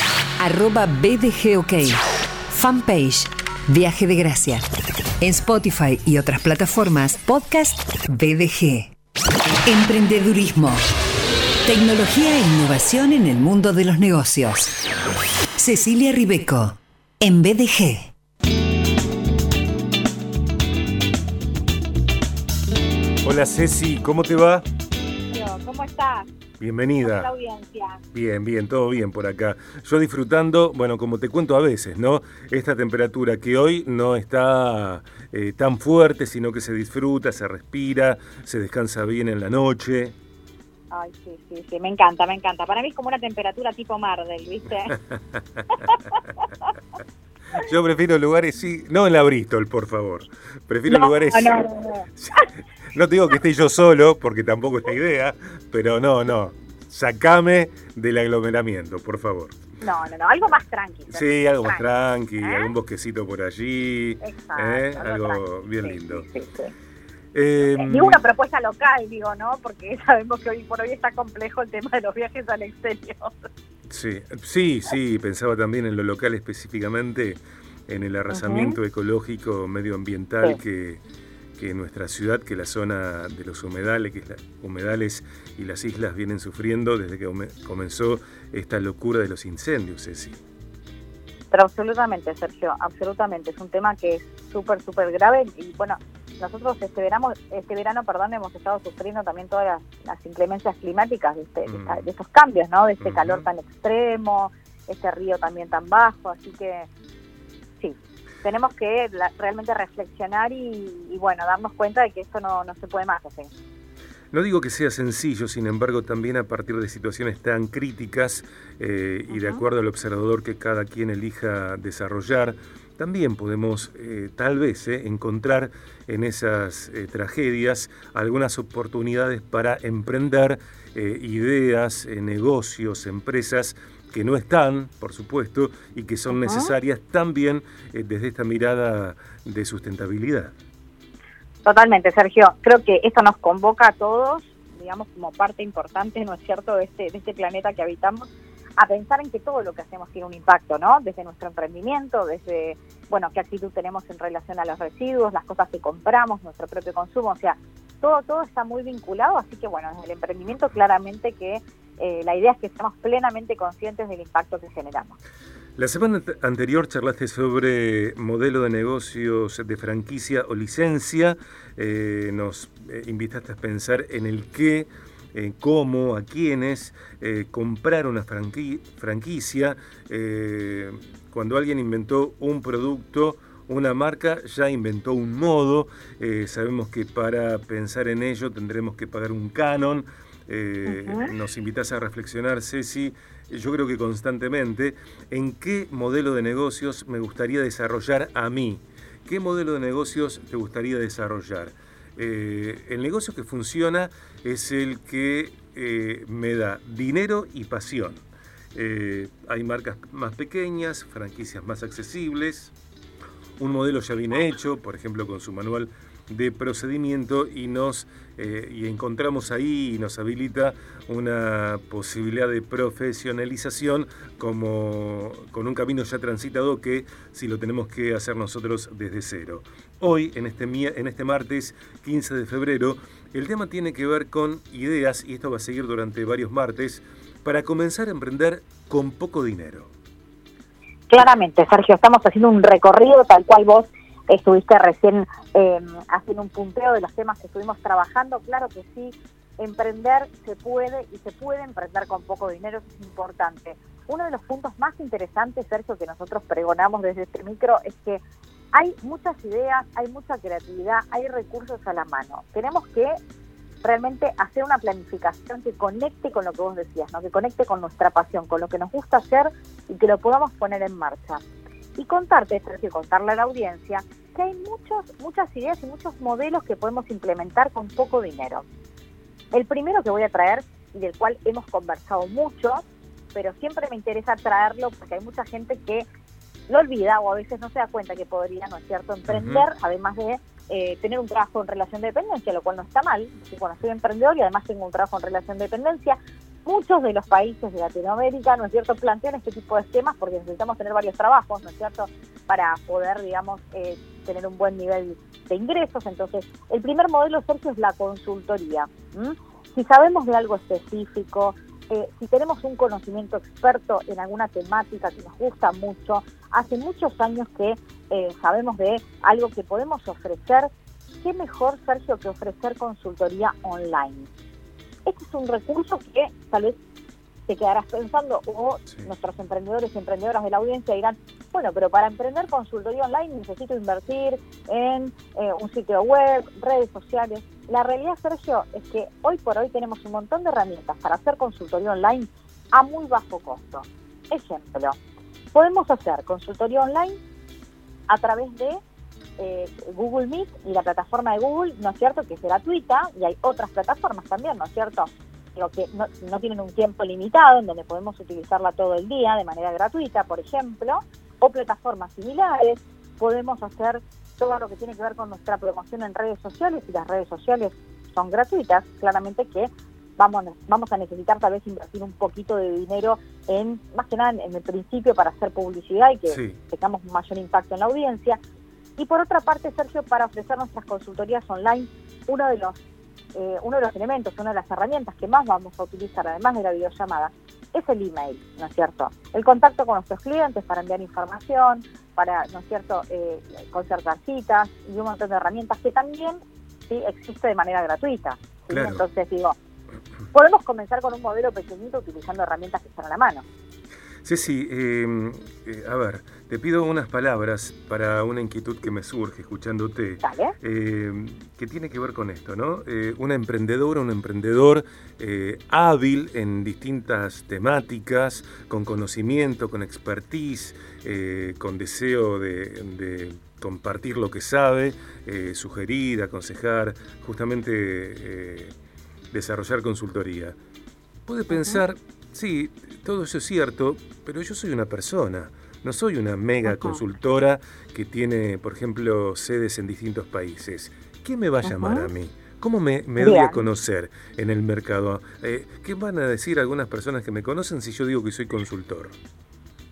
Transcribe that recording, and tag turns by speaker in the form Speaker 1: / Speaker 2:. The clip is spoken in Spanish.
Speaker 1: Arroba BDG OK. Fanpage, Viaje de Gracia. En Spotify y otras plataformas, podcast BDG. Emprendedurismo. Tecnología e innovación en el mundo de los negocios. Cecilia Ribeco, en BDG.
Speaker 2: Hola Ceci, ¿cómo te va?
Speaker 3: ¿Cómo estás?
Speaker 2: Bienvenida.
Speaker 3: Audiencia.
Speaker 2: Bien, bien, todo bien por acá. Yo disfrutando, bueno, como te cuento a veces, ¿no? Esta temperatura que hoy no está eh, tan fuerte, sino que se disfruta, se respira, se descansa bien en la noche.
Speaker 3: Ay, sí, sí, sí, me encanta, me encanta. Para mí es como una temperatura tipo Mardel, ¿viste?
Speaker 2: Yo prefiero lugares, sí, no en la Bristol, por favor. Prefiero
Speaker 3: No,
Speaker 2: lugares...
Speaker 3: no, no, no.
Speaker 2: Te digo que esté yo solo, porque tampoco es la idea, pero no, no. Sacame del aglomeramiento, por favor.
Speaker 3: No, no, no, algo más tranquilo.
Speaker 2: Sí, algo más tranqui,
Speaker 3: ¿Eh?
Speaker 2: algún bosquecito por allí,
Speaker 3: Exacto,
Speaker 2: ¿eh?
Speaker 3: algo tranqui.
Speaker 2: bien
Speaker 3: Sí,
Speaker 2: lindo.
Speaker 3: sí, sí.
Speaker 2: Eh,
Speaker 3: Digo una propuesta local, digo, ¿no? Porque sabemos que hoy por hoy está complejo el tema de los viajes al exterior.
Speaker 2: sí, sí, sí, pensaba también en lo local específicamente, en el arrasamiento ecológico, medioambiental que, que nuestra ciudad, que la zona de los humedales, que es la- humedales y las islas vienen sufriendo desde que come- comenzó esta locura de los incendios, Ceci.
Speaker 3: Pero absolutamente, Sergio, absolutamente. Es un tema que es súper, súper grave y bueno, nosotros este verano, este verano, perdón, hemos estado sufriendo también todas las, las inclemencias climáticas de, este-
Speaker 2: Mm.
Speaker 3: de estos cambios, ¿no? De este calor tan extremo, este río también tan bajo, así que sí, tenemos que la- realmente reflexionar y, y, bueno, darnos cuenta de que esto no, no se puede más así.
Speaker 2: No digo que sea sencillo, sin embargo, también a partir de situaciones tan críticas eh, y de acuerdo al observador que cada quien elija desarrollar, también podemos eh, tal vez eh, encontrar en esas eh, tragedias algunas oportunidades para emprender ideas, negocios, empresas que no están, por supuesto, y que son necesarias también eh, desde esta mirada de sustentabilidad.
Speaker 3: Totalmente, Sergio. Creo que esto nos convoca a todos, digamos, como parte importante, ¿no es cierto?, de este, de este planeta que habitamos, a pensar en que todo lo que hacemos tiene un impacto, ¿no? Desde nuestro emprendimiento, desde, bueno, qué actitud tenemos en relación a los residuos, las cosas que compramos, nuestro propio consumo, o sea, todo, todo está muy vinculado, así que, bueno, desde el emprendimiento claramente que eh, la idea es que estemos plenamente conscientes del impacto que generamos.
Speaker 2: La semana ante- anterior charlaste sobre modelo de negocios de franquicia o licencia. Eh, nos eh, invitaste a pensar en el qué, cómo, a quiénes comprar una franqui- franquicia. Cuando alguien inventó un producto, una marca, ya inventó un modo. Sabemos que para pensar en ello tendremos que pagar un canon. Eh. Nos invitas a reflexionar, Ceci, yo creo que constantemente, en qué modelo de negocios me gustaría desarrollar a mí. ¿Qué modelo de negocios te gustaría desarrollar? Eh, el negocio que funciona es el que eh, me da dinero y pasión. Eh, hay marcas más pequeñas, franquicias más accesibles, un modelo ya viene hecho, por ejemplo con su manual de procedimiento y nos eh, y encontramos ahí y nos habilita una posibilidad de profesionalización como con un camino ya transitado que si lo tenemos que hacer nosotros desde cero. Hoy en este en este martes 15 de febrero el tema tiene que ver con ideas y esto va a seguir durante varios martes para comenzar a emprender con poco dinero.
Speaker 3: Claramente, Sergio, estamos haciendo un recorrido tal cual vos estuviste recién eh, haciendo un punteo de los temas que estuvimos trabajando. Claro que sí, emprender se puede y se puede emprender con poco dinero, eso es importante. Uno de los puntos más interesantes, Sergio, que nosotros pregonamos desde este micro es que hay muchas ideas, hay mucha creatividad, hay recursos a la mano. Tenemos que realmente hacer una planificación que conecte con lo que vos decías, ¿no? que conecte con nuestra pasión, con lo que nos gusta hacer y que lo podamos poner en marcha. Y contarte, Sergio, contarle a la audiencia que hay muchos, muchas ideas y muchos modelos que podemos implementar con poco dinero. El primero que voy a traer y del cual hemos conversado mucho, pero siempre me interesa traerlo porque hay mucha gente que lo olvida o a veces no se da cuenta que podría, ¿no es cierto?, emprender, además de eh, tener un trabajo en relación de dependencia, lo cual no está mal. Bueno, soy emprendedor y además tengo un trabajo en relación de dependencia. Muchos de los países de Latinoamérica, ¿no es cierto?, plantean este tipo de esquemas porque necesitamos tener varios trabajos, ¿no es cierto?, para poder, digamos, eh, tener un buen nivel de ingresos. Entonces, el primer modelo, Sergio, es la consultoría. Si sabemos de algo específico, eh, si tenemos un conocimiento experto en alguna temática que nos gusta mucho, hace muchos años que eh, sabemos de algo que podemos ofrecer, ¿qué mejor, Sergio, que ofrecer consultoría online? Este es un recurso que tal vez te quedarás pensando, o nuestros emprendedores y emprendedoras de la audiencia dirán, bueno, pero para emprender consultoría online necesito invertir en eh, un sitio web, redes sociales. La realidad, Sergio, es que hoy por hoy tenemos un montón de herramientas para hacer consultoría online a muy bajo costo. Ejemplo, podemos hacer consultoría online a través de eh, Google Meet y la plataforma de Google, ¿no es cierto?, que es gratuita, y hay otras plataformas también, ¿no es cierto?, que no, tienen un tiempo limitado, en donde podemos utilizarla todo el día de manera gratuita, por ejemplo, o plataformas similares. Podemos hacer todo lo que tiene que ver con nuestra promoción en redes sociales y las redes sociales son gratuitas, claramente que vamos, vamos a necesitar tal vez invertir un poquito de dinero en, más que nada en, el principio para hacer publicidad y que tengamos un mayor impacto en la audiencia. Y por otra parte, Sergio, para ofrecer nuestras consultorías online, uno de los eh, uno de los elementos, una de las herramientas que más vamos a utilizar, además de la videollamada, es el email, ¿no es cierto? El contacto con nuestros clientes para enviar información, para, ¿no es cierto?, eh, concertar citas y un montón de herramientas que también sí existe de manera gratuita. Entonces digo, podemos comenzar con un modelo pequeñito utilizando herramientas que están a la mano.
Speaker 2: Ceci, em, eh, a ver, te pido unas palabras para una inquietud que me surge escuchándote, eh, que tiene que ver con esto, ¿no? Eh, una emprendedora, un emprendedor eh, hábil en distintas temáticas, con conocimiento, con expertise, con deseo de, compartir lo que sabe, sugerir, aconsejar, justamente desarrollar consultoría. Puede pensar, sí, todo eso es cierto, pero yo soy una persona. No soy una mega consultora que tiene, por ejemplo, sedes en distintos países. ¿Qué me va a llamar a mí? ¿Cómo me, doy a conocer en el mercado? Eh, ¿Qué van a decir algunas personas que me conocen si yo digo que soy consultor?